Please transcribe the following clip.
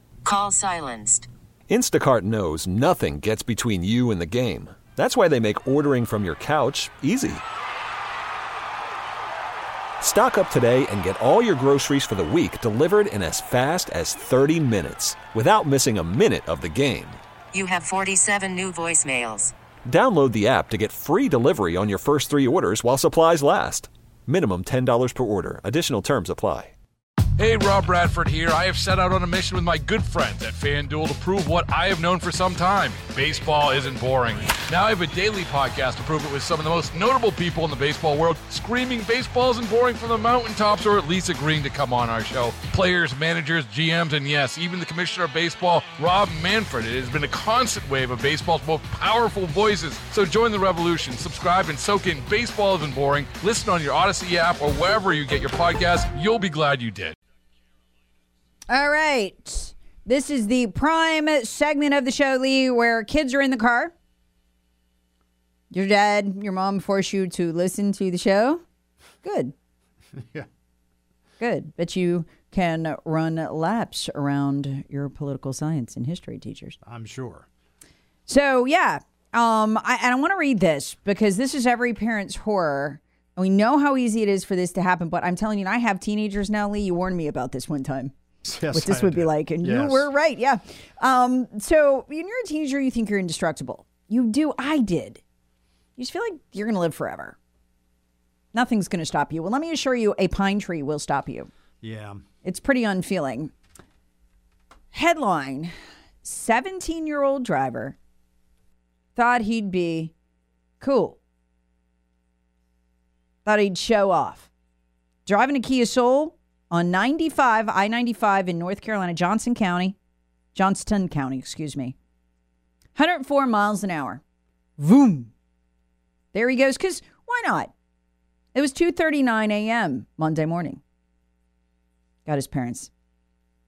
Call silenced. Instacart knows nothing gets between you and the game. That's why they make ordering from your couch easy. Stock up today and get all your groceries for the week delivered in as fast as 30 minutes without missing a minute of the game. You have 47 new voicemails. Download the app to get free delivery on your first three orders while supplies last. Minimum $10 per order. Additional terms apply. Hey, Rob Bradford here. I have set out on a mission with my good friends at FanDuel to prove what I have known for some time baseball isn't boring. Now I have a daily podcast to prove it with some of the most notable people in the baseball world screaming baseball isn't boring from the mountaintops or at least agreeing to come on our show. Players, managers, GMs, and yes, even the commissioner of baseball, Rob Manfred. It has been a constant wave of baseball's most powerful voices. So join the revolution. Subscribe and soak in Baseball Isn't Boring. Listen on your Odyssey app or wherever you get your podcast. You'll be glad you did. All right. This is the prime segment of the show, Lee, where kids are in the car. Your dad, your mom force you to listen to the show. Good. Yeah. Good. But you can run laps around your political science and history teachers. I'm sure. So yeah, um, I, and I want to read this because this is every parent's horror. And we know how easy it is for this to happen, but I'm telling you, and I have teenagers now. Lee, you warned me about this one time. Yes, what this I would be like, and you were right. Yeah. Um, so when you're a teenager, you think you're indestructible. You do. I did. You just feel like you're going to live forever. Nothing's going to stop you. Well, let me assure you, a pine tree will stop you. Yeah. It's pretty unfeeling. Headline 17 year old driver thought he'd be cool, thought he'd show off. Driving a Kia Soul on 95, I 95 in North Carolina, Johnson County, Johnston County, excuse me. 104 miles an hour. Voom. There he goes. Because why not? It was 2:39 a.m. Monday morning. Got his parents.